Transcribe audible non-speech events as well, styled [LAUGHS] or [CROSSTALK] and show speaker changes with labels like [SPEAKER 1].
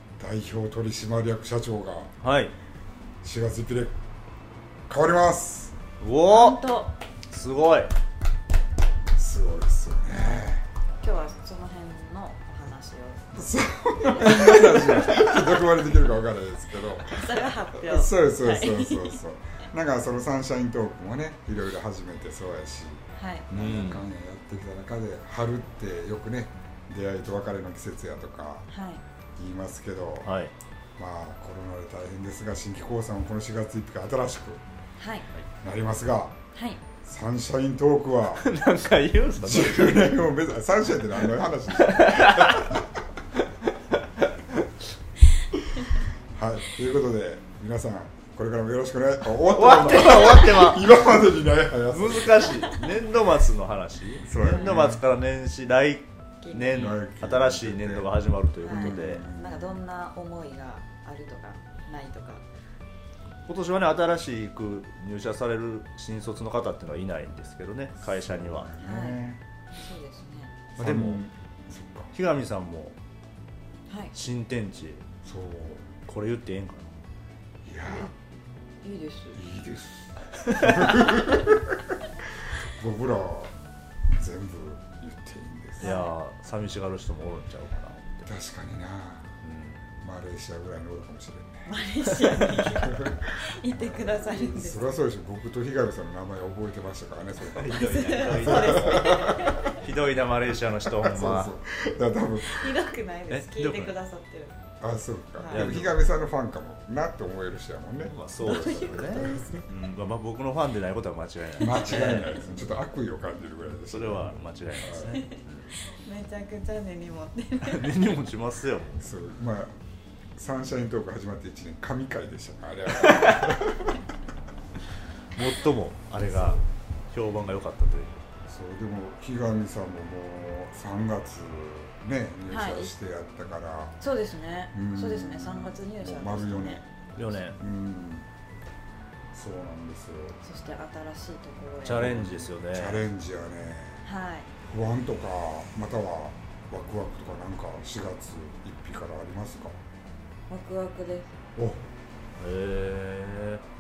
[SPEAKER 1] 代表取締役社長が
[SPEAKER 2] はい
[SPEAKER 1] 4月1日で変わります。
[SPEAKER 2] う
[SPEAKER 3] 本
[SPEAKER 2] お
[SPEAKER 3] 当今
[SPEAKER 2] すごい
[SPEAKER 1] すごいですよね。
[SPEAKER 3] 日はその辺のお話を
[SPEAKER 1] そんな [LAUGHS] 話はどこまでできるかわからないですけど。
[SPEAKER 3] それは発表
[SPEAKER 1] [LAUGHS] そうそうそう
[SPEAKER 3] はい
[SPEAKER 1] そうそう、なんかそのサンシャイントークもねいろいろ始めてそうやし、
[SPEAKER 3] はい
[SPEAKER 1] なんやかんややってきた中で春ってよくね出会いと別れの季節やとか
[SPEAKER 3] はい
[SPEAKER 1] 言いますけど、
[SPEAKER 2] はい
[SPEAKER 1] まあコロナで大変ですが新規構さんもこの4月1日から新しく
[SPEAKER 3] はい
[SPEAKER 1] なりますが
[SPEAKER 3] はい
[SPEAKER 1] サンシャイントークは
[SPEAKER 2] なんか言うん
[SPEAKER 1] [LAUGHS]
[SPEAKER 2] すかそれ
[SPEAKER 1] 10年を目指すサンシャインって何の話
[SPEAKER 2] [LAUGHS]
[SPEAKER 1] ですかはいということで皆さんこれからもよろしくねあ終わ
[SPEAKER 2] 終わっ
[SPEAKER 1] った
[SPEAKER 2] てま終わってま
[SPEAKER 1] 今までにない速
[SPEAKER 2] [LAUGHS]
[SPEAKER 1] さ
[SPEAKER 2] 難しい年度末の話
[SPEAKER 1] そうやね
[SPEAKER 2] 年度末から年始来年
[SPEAKER 1] 来
[SPEAKER 2] 新しい年度が始まるというこ
[SPEAKER 3] はい
[SPEAKER 2] とで
[SPEAKER 3] なんかどんな思いがあるとかないとか
[SPEAKER 2] 今年はね新しく入社される新卒の方っていうのはいないんですけどね会社には
[SPEAKER 1] ね
[SPEAKER 3] そうですね
[SPEAKER 2] まあでも
[SPEAKER 1] そっか
[SPEAKER 2] 日上さんも
[SPEAKER 3] はい
[SPEAKER 2] 新天地
[SPEAKER 1] そう
[SPEAKER 2] これ言ってええんかない
[SPEAKER 1] や
[SPEAKER 3] いいです
[SPEAKER 1] いいです [LAUGHS] 僕ら全部言っていいんです
[SPEAKER 2] いやー寂しがる人もおるんちゃうかなって、
[SPEAKER 1] 確かになマレーシアぐらいにおるかもしれんね
[SPEAKER 3] マレーシア [LAUGHS] にいてくださるんです
[SPEAKER 1] そりゃそうでしょ僕と日上さんの名前覚えてましたからねそれから
[SPEAKER 2] ひどいな
[SPEAKER 3] [LAUGHS]
[SPEAKER 2] [LAUGHS] ひどいなマレーシアの人ほんま
[SPEAKER 1] そうそうだから多分
[SPEAKER 3] ひどくないです
[SPEAKER 2] え
[SPEAKER 3] 聞いてくださってる
[SPEAKER 1] あそうか、
[SPEAKER 3] はい
[SPEAKER 1] でも日上さんのファンかもなって思える人やもんね
[SPEAKER 2] まあそうですよねうんまあ、まあ僕のファンでないことは間違いない
[SPEAKER 1] 間違いないですねちょっと悪意を感じるぐらいです
[SPEAKER 2] それは間違いないですね
[SPEAKER 3] めちゃくちゃ根に持ってる
[SPEAKER 2] [LAUGHS] 根に持ちますよ
[SPEAKER 1] そうまあサンシャイントーク始まって1年神回でしたからあれは
[SPEAKER 2] [LAUGHS] 最もあれが評判が良かったという
[SPEAKER 1] そうそうでも木上さんももう3月ね入
[SPEAKER 3] はい
[SPEAKER 1] 社してやったから、
[SPEAKER 3] [LAUGHS] そうですね
[SPEAKER 1] うん
[SPEAKER 3] そうですね3月入社ですね
[SPEAKER 1] もう丸四年
[SPEAKER 2] 4年
[SPEAKER 1] うんそうなんですよ
[SPEAKER 3] そして新しいところへ
[SPEAKER 2] チャレンジですよね
[SPEAKER 1] チャレンジやね
[SPEAKER 3] はい
[SPEAKER 1] 不安とかまたはワクワクとかなんか4月1日からありますか
[SPEAKER 3] ワクワクです
[SPEAKER 1] お
[SPEAKER 2] へ